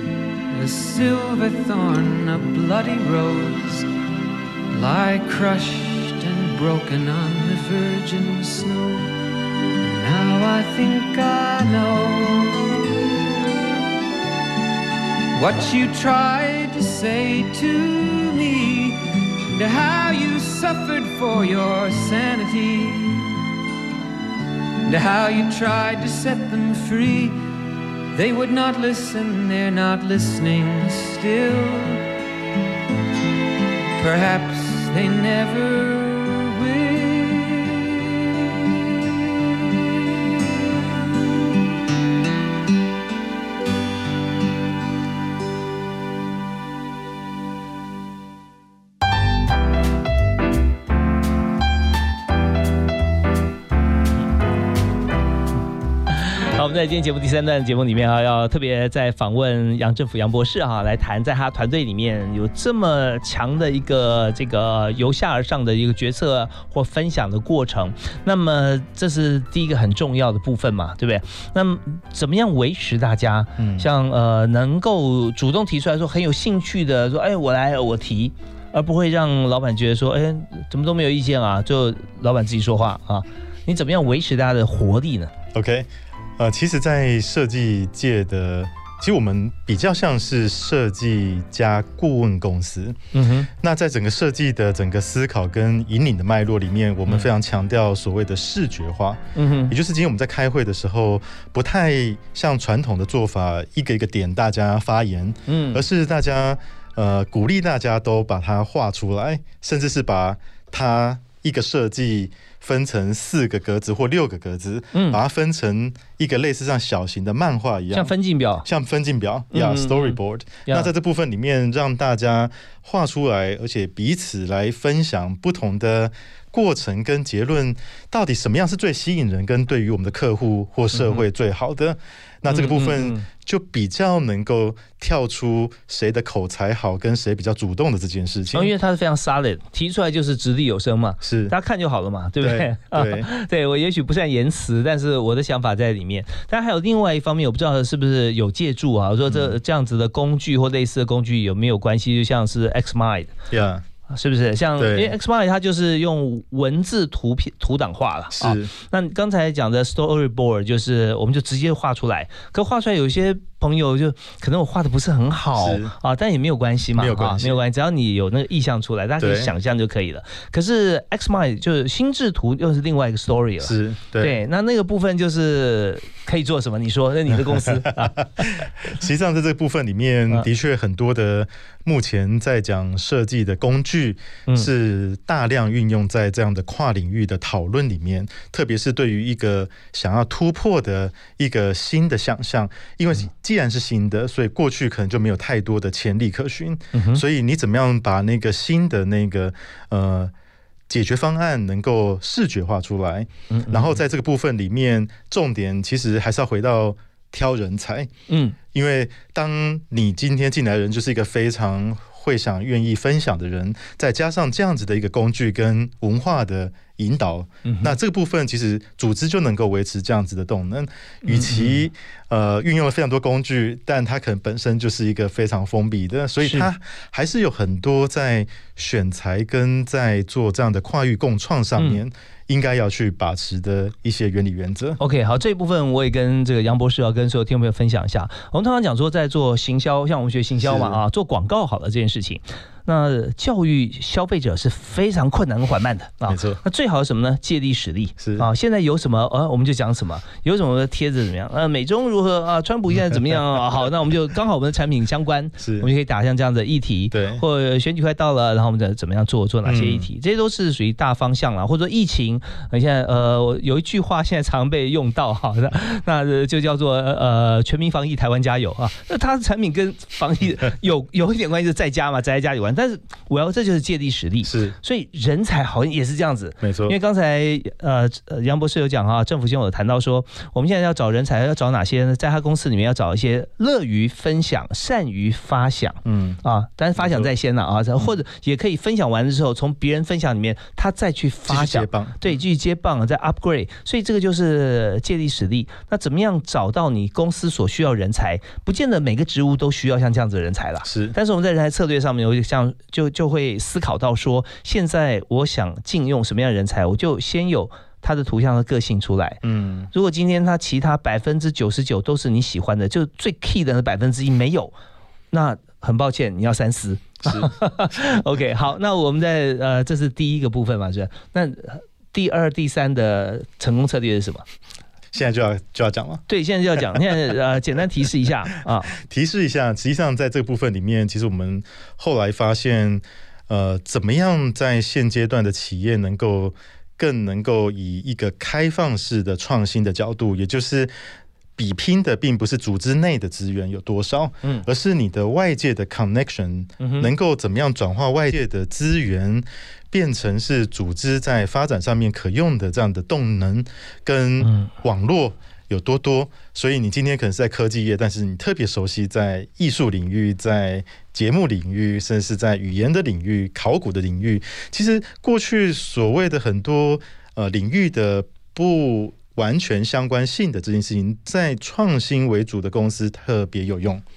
a silver thorn, a bloody rose, lie crushed and broken on the virgin snow. Now I think I know what you tried to say to me, and how you suffered for your sanity, and how you tried to set them free. They would not listen, they're not listening still. Perhaps they never 在今天节目第三段节目里面啊，要特别在访问杨政府杨博士哈，来谈在他团队里面有这么强的一个这个由下而上的一个决策或分享的过程。那么这是第一个很重要的部分嘛，对不对？那么怎么样维持大家，像呃能够主动提出来说很有兴趣的说，哎，我来我提，而不会让老板觉得说，哎，怎么都没有意见啊，就老板自己说话啊？你怎么样维持大家的活力呢？OK。呃，其实，在设计界的，其实我们比较像是设计加顾问公司。嗯哼。那在整个设计的整个思考跟引领的脉络里面，我们非常强调所谓的视觉化。嗯哼。也就是今天我们在开会的时候，不太像传统的做法，一个一个点大家发言。嗯。而是大家呃鼓励大家都把它画出来，甚至是把它一个设计。分成四个格子或六个格子，嗯，把它分成一个类似像小型的漫画一样，像分镜表，像分镜表，Yeah storyboard。那在这部分里面，让大家画出来，而且彼此来分享不同的过程跟结论，到底什么样是最吸引人，跟对于我们的客户或社会最好的。那这个部分就比较能够跳出谁的口才好，跟谁比较主动的这件事情。因为它是非常 solid，提出来就是掷地有声嘛，是大家看就好了嘛，对不对？对，对 我也许不善言辞，但是我的想法在里面。但还有另外一方面，我不知道是不是有借助啊？我说这这样子的工具或类似的工具有没有关系？就像是 Xmind，Yeah。是不是像因为 Xmind 它就是用文字图片图档画了啊？那刚才讲的 Storyboard 就是我们就直接画出来，可画出来有些。朋友就可能我画的不是很好啊，但也没有关系嘛，没有关系，没有关系，只要你有那个意向出来，大家可以想象就可以了。可是 Xmind 就是心智图又是另外一个 story 了，是对。那那个部分就是可以做什么？你说，那你的公司啊？实际上在这个部分里面，的确很多的目前在讲设计的工具是大量运用在这样的跨领域的讨论里面，特别是对于一个想要突破的一个新的想象，因为。既然是新的，所以过去可能就没有太多的潜力可循。所以你怎么样把那个新的那个呃解决方案能够视觉化出来？然后在这个部分里面，重点其实还是要回到挑人才。嗯，因为当你今天进来的人就是一个非常会想愿意分享的人，再加上这样子的一个工具跟文化的。引导，那这个部分其实组织就能够维持这样子的动能。与其呃运用了非常多工具，但它可能本身就是一个非常封闭的，所以它还是有很多在选材跟在做这样的跨域共创上面。应该要去把持的一些原理原则。OK，好，这一部分我也跟这个杨博士要跟所有听众朋友分享一下。我们通常讲说，在做行销，像我们学行销嘛啊，做广告好了这件事情，那教育消费者是非常困难和缓慢的啊。没错。那最好是什么呢？借力使力是啊。现在有什么呃，我们就讲什么。有什么贴子怎么样？呃，美中如何啊？川普现在怎么样 啊？好，那我们就刚好我们的产品相关，是，我们就可以打像这样的议题。对。或选举快到了，然后我们再怎么样做做哪些议题？这些都是属于大方向啦。或者说疫情，你现在呃，有一句话现在常被用到哈，那那就叫做呃，全民防疫，台湾加油啊。那它的产品跟防疫 有有一点关系，就在家嘛，宅在家里玩。但是我要这就是借力使力，是。所以人才好像也是这样子，没错。因为刚才呃杨博士有讲哈，政府先有谈到说，我们现在要找人才，要找哪些呢？在他公司里面要找一些乐于分享、善于发想，嗯啊，但是发想在先了啊，或者也可以分享完了之后，从别人分享里面他再去发想，对，继续接棒，再 upgrade。所以这个就是借力使力。那怎么样找到你公司所需要人才？不见得每个职务都需要像这样子的人才了，是。但是我们在人才策略上面，我像就就会思考到说，现在我想禁用什么样的人才，我就先有。他的图像和个性出来，嗯，如果今天他其他百分之九十九都是你喜欢的，就最 key 的那百分之一没有，那很抱歉，你要三思。OK，好，那我们在呃，这是第一个部分嘛，是那第二、第三的成功策略是什么？现在就要就要讲了。对，现在就要讲。现在呃，简单提示一下 啊，提示一下，实际上在这个部分里面，其实我们后来发现，呃，怎么样在现阶段的企业能够。更能够以一个开放式的创新的角度，也就是比拼的并不是组织内的资源有多少，嗯，而是你的外界的 connection 能够怎么样转化外界的资源，变成是组织在发展上面可用的这样的动能跟网络。有多多，所以你今天可能是在科技业，但是你特别熟悉在艺术领域、在节目领域，甚至是在语言的领域、考古的领域。其实过去所谓的很多呃领域的不完全相关性的这件事情，在创新为主的公司特别有用。